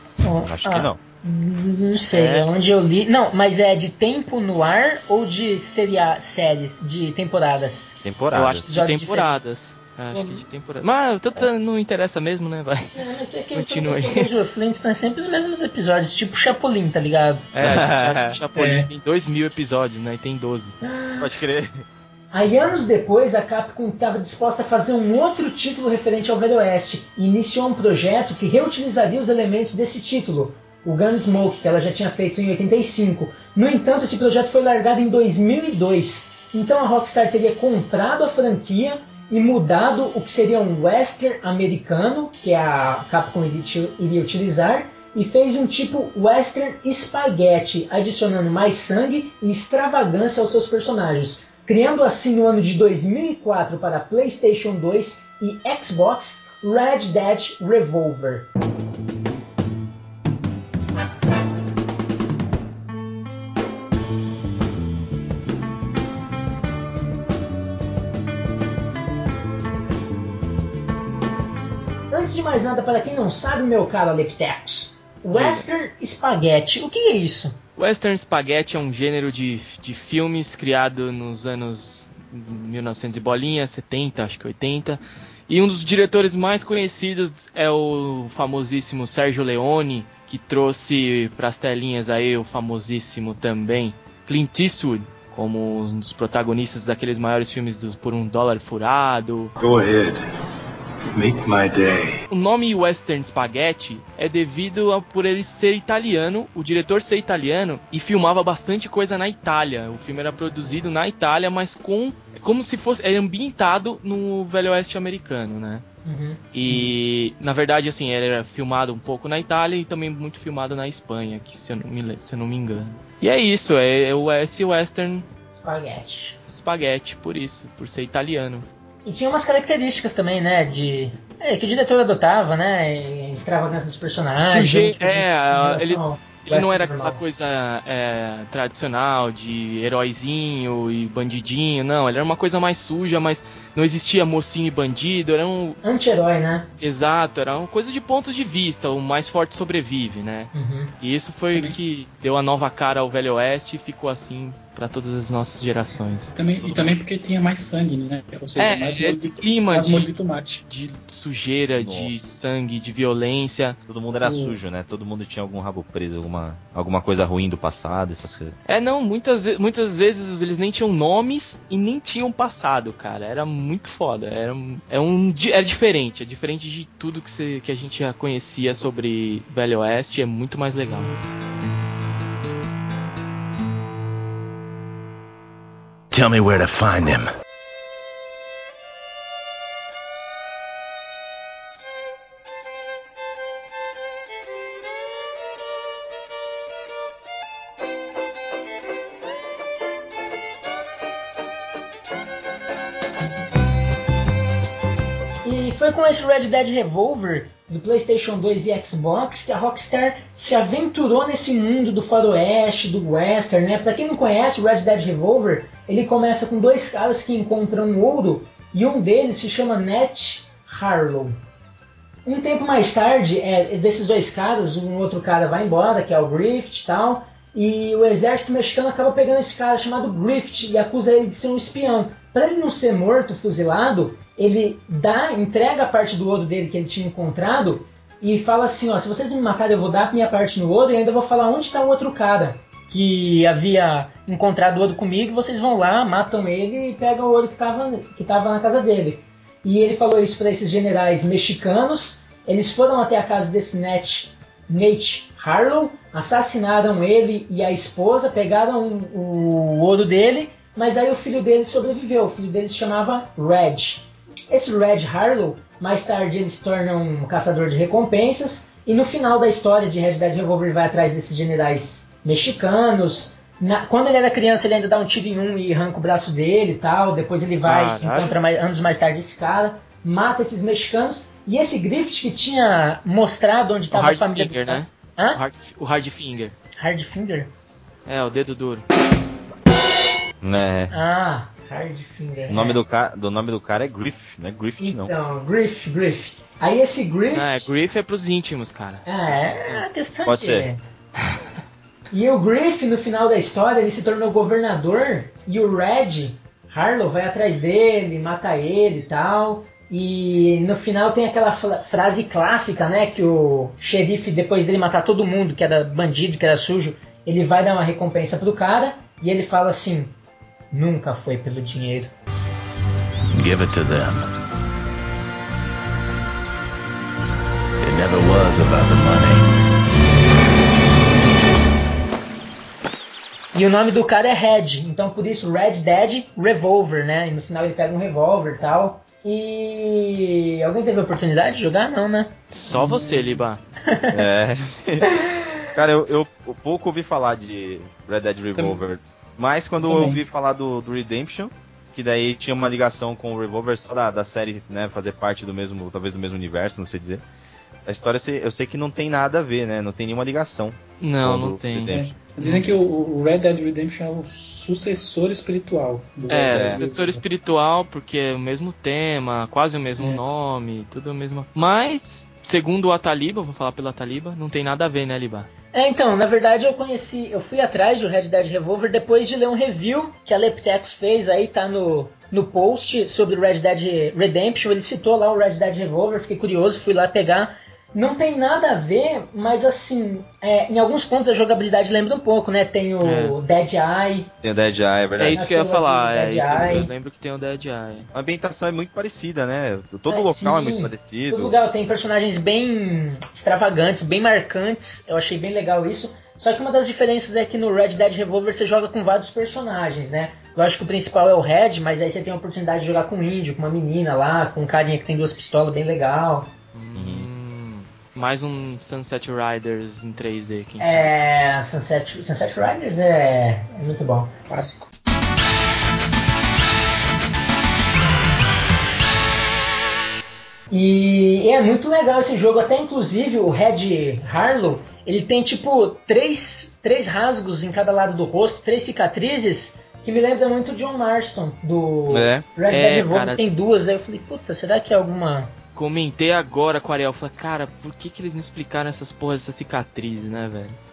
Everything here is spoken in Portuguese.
Ó, Acho ah, que não. Não sei, É. onde eu li. Não, mas é de tempo no ar ou de seria, séries, de temporadas? Temporada. Eu acho que de temporadas. Acho Hum. que de temporada. Mas tanto não interessa mesmo, né? Vai. É, mas é que Continua aí. do Flintstone é sempre os mesmos episódios, tipo Chapolin, tá ligado? É, a gente acha que o Chapolin É. tem 2 mil episódios, né? E tem 12. Pode crer. Aí, anos depois, a Capcom estava disposta a fazer um outro título referente ao Velho Oeste e iniciou um projeto que reutilizaria os elementos desse título, o Gunsmoke, que ela já tinha feito em 85. No entanto, esse projeto foi largado em 2002. Então a Rockstar teria comprado a franquia e mudado o que seria um western americano, que a Capcom iria utilizar, e fez um tipo western spaghetti, adicionando mais sangue e extravagância aos seus personagens, criando assim no ano de 2004 para PlayStation 2 e Xbox Red Dead Revolver. Antes de mais nada, para quem não sabe, meu caro Aleptecos, Western Spaghetti, o que é isso? Western Spaghetti é um gênero de, de filmes criado nos anos 1900 e bolinha, 70, acho que 80. E um dos diretores mais conhecidos é o famosíssimo Sérgio Leone, que trouxe para as telinhas aí o famosíssimo também Clint Eastwood, como um dos protagonistas daqueles maiores filmes do Por um Dólar Furado, Go ahead. Make my day. O nome Western Spaghetti é devido a por ele ser italiano, o diretor ser italiano e filmava bastante coisa na Itália. O filme era produzido na Itália, mas com como se fosse é ambientado no Velho Oeste americano, né? Uhum. E na verdade assim, ele era filmado um pouco na Itália e também muito filmado na Espanha, que se eu não me, se eu não me engano. E é isso, é, é o esse Western Spaghetti. Spaghetti por isso, por ser italiano. E tinha umas características também, né? De. É, que o diretor adotava, né? Extravagância dos personagens. Suje- é, ele- Ele não era aquela coisa é, tradicional de heróizinho e bandidinho, não. Ele era uma coisa mais suja, mas não existia mocinho e bandido. Era um. Anti-herói, né? Exato, era uma coisa de ponto de vista. O mais forte sobrevive, né? Uhum. E isso foi o que deu a nova cara ao Velho Oeste e ficou assim para todas as nossas gerações. Também, e também porque tinha mais sangue, né? Ou seja, É, mais esse molho de, clima mais de- molho de tomate. De sujeira, de Nossa. sangue, de violência. Todo mundo era sujo, né? Todo mundo tinha algum rabo preso, alguma, alguma coisa ruim do passado, essas coisas. É, não, muitas, muitas vezes eles nem tinham nomes e nem tinham passado, cara. Era muito foda. Era, é um, era diferente. É diferente de tudo que, você, que a gente já conhecia sobre Velho Oeste. É muito mais legal. Tell me where to find him. Com Red Dead Revolver do PlayStation 2 e Xbox que a Rockstar se aventurou nesse mundo do faroeste, do western, né? Pra quem não conhece, o Red Dead Revolver, ele começa com dois caras que encontram ouro e um deles se chama Nat Harlow. Um tempo mais tarde, é, desses dois caras, um outro cara vai embora, que é o Grift e tal, e o exército mexicano acaba pegando esse cara chamado Grift e acusa ele de ser um espião. Para ele não ser morto, fuzilado, ele dá, entrega a parte do ouro dele que ele tinha encontrado e fala assim, ó, se vocês me matarem eu vou dar minha parte no ouro e ainda vou falar onde está o outro cara que havia encontrado ouro comigo, vocês vão lá, matam ele e pegam o ouro que estava que tava na casa dele. E ele falou isso para esses generais mexicanos. Eles foram até a casa desse Nate, Nate Harlow, assassinaram ele e a esposa, pegaram o ouro dele, mas aí o filho dele sobreviveu. O filho dele se chamava Red. Esse Red Harlow, mais tarde ele se torna um caçador de recompensas e no final da história de Red Dead Revolver ele vai atrás desses generais mexicanos. Na- quando ele era criança ele ainda dá um tiro em um e arranca o braço dele e tal. Depois ele vai Caralho. encontra mais, anos mais tarde esse cara, mata esses mexicanos e esse Grift que tinha mostrado onde O estava a família cara- né? O, Hã? hard, o Hardfinger. Hardfinger? É, o dedo duro. Né? Ah, Hardfinger. O nome é. do, ca... do nome do cara é Griff, não é Griffith, não. Então, Griff, Griff. Aí esse Griff. Ah, é, Griff é pros íntimos, cara. É, é a questão Pode ser. E o Griff, no final da história, ele se tornou governador e o Red, Harlow, vai atrás dele, mata ele e tal. E no final tem aquela fra- frase clássica, né? Que o xerife, depois dele matar todo mundo que era bandido, que era sujo, ele vai dar uma recompensa pro cara e ele fala assim: Nunca foi pelo dinheiro. Give it to them. It never was about the money. E o nome do cara é Red, então por isso Red Dead Revolver, né? E no final ele pega um revólver e tal. E alguém teve a oportunidade de jogar? Não, né? Só você, Liba. É. Cara, eu, eu pouco ouvi falar de Red Dead Revolver. Mas quando eu ouvi falar do, do Redemption, que daí tinha uma ligação com o Revolver só da, da série, né? Fazer parte do mesmo, talvez do mesmo universo, não sei dizer. A história eu sei, eu sei que não tem nada a ver, né? Não tem nenhuma ligação. Não, não tem. Redemption. Dizem que o, o Red Dead Redemption é o sucessor espiritual do É, Red Dead sucessor espiritual, porque é o mesmo tema, quase o mesmo É. nome, tudo o mesmo. Mas, segundo o Ataliba, vou falar pelo Ataliba, não tem nada a ver, né, Liba? É, então, na verdade eu conheci, eu fui atrás do Red Dead Revolver depois de ler um review que a Leptex fez aí, tá no, no post sobre o Red Dead Redemption. Ele citou lá o Red Dead Revolver, fiquei curioso, fui lá pegar. Não tem nada a ver, mas assim, é, em alguns pontos a jogabilidade lembra um pouco, né? Tem o Dead Eye, Tem o Dead Eye, é É verdade. isso que eu ia falar, é isso. Eye. Eu lembro que tem o Dead Eye. A ambientação é muito parecida, né? Todo É, o local é sim. muito parecido. Todo lugar tem personagens bem extravagantes, bem marcantes. Eu achei bem legal isso. Só que uma das diferenças é que no Red Dead Revolver você joga com vários personagens, né? Lógico que o principal é o Red, mas aí você tem a oportunidade de jogar com um índio, com uma menina lá, com um carinha que tem duas pistolas, bem legal. Hum, mais um Sunset Riders em 3D, quem sabe. É. Sunset, Sunset Riders é, é muito bom. Clássico. E é muito legal esse jogo, até inclusive o Red Harlow, ele tem tipo três, três rasgos em cada lado do rosto, três cicatrizes, que me lembra muito o John Marston, do É. Red É, Dead Revolver, cara. tem duas, aí eu falei, puta, será que é alguma... Comentei agora com o Ariel, falei, cara, por que, que eles não explicaram essas porras, essas cicatrizes, né, velho?